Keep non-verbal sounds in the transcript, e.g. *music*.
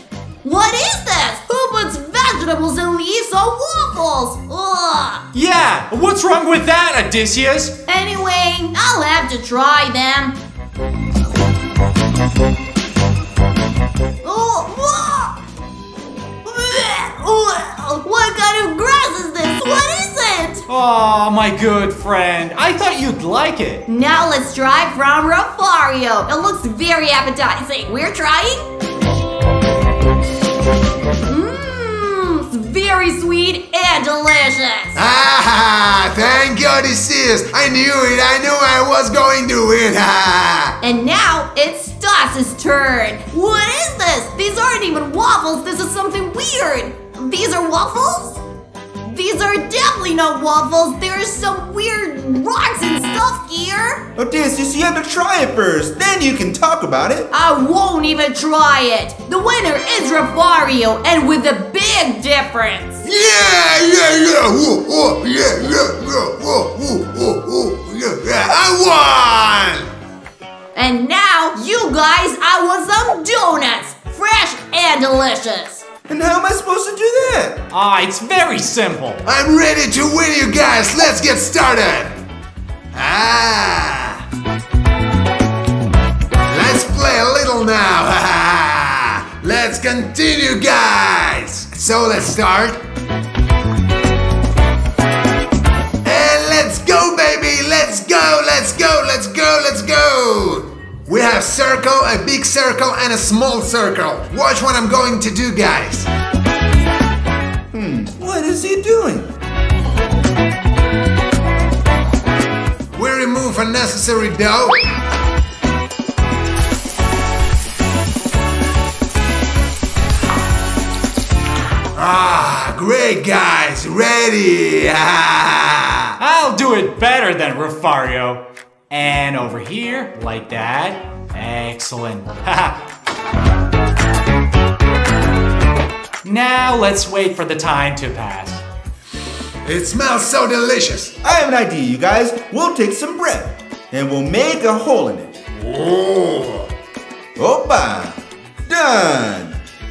What is this? Who puts vegetables and leaves on waffles? Ugh! Yeah, what's wrong with that, Odysseus? Anyway, I'll have to try them. What is it? Oh, my good friend. I thought you'd like it. Now let's try from Rafario. It looks very appetizing. We're trying. Mmm, very sweet and delicious. Ah, thank God you, Odysseus. I knew it. I knew I was going to win. Ah. And now it's Stas's turn. What is this? These aren't even waffles. This is something weird. These are waffles? These are definitely not waffles. There's some weird rocks and stuff here. Odysseus, you have to try it first, then you can talk about it. I won't even try it. The winner is Rafario, and with a big difference. Yeah, yeah, yeah. Whoa, whoa, yeah, yeah, yeah. Whoa, whoa, whoa, yeah, yeah. I won. And now, you guys, I want some donuts. Fresh and delicious. And how am I supposed to do that? Ah, it's very simple. I'm ready to win, you guys. Let's get started. Ah. Let's play a little now. *laughs* Let's continue, guys. So let's start. And let's go, baby. Let's go. Let's go. Let's go. Let's go. We have circle, a big circle, and a small circle. Watch what I'm going to do, guys. What is he doing? We remove unnecessary dough. Ah, great guys, ready. *laughs* I'll do it better than Rafario. And over here, like that. Excellent. *laughs* now let's wait for the time to pass. It smells so delicious. I have an idea, you guys. We'll take some bread and we'll make a hole in it. Oh. Opa! Done!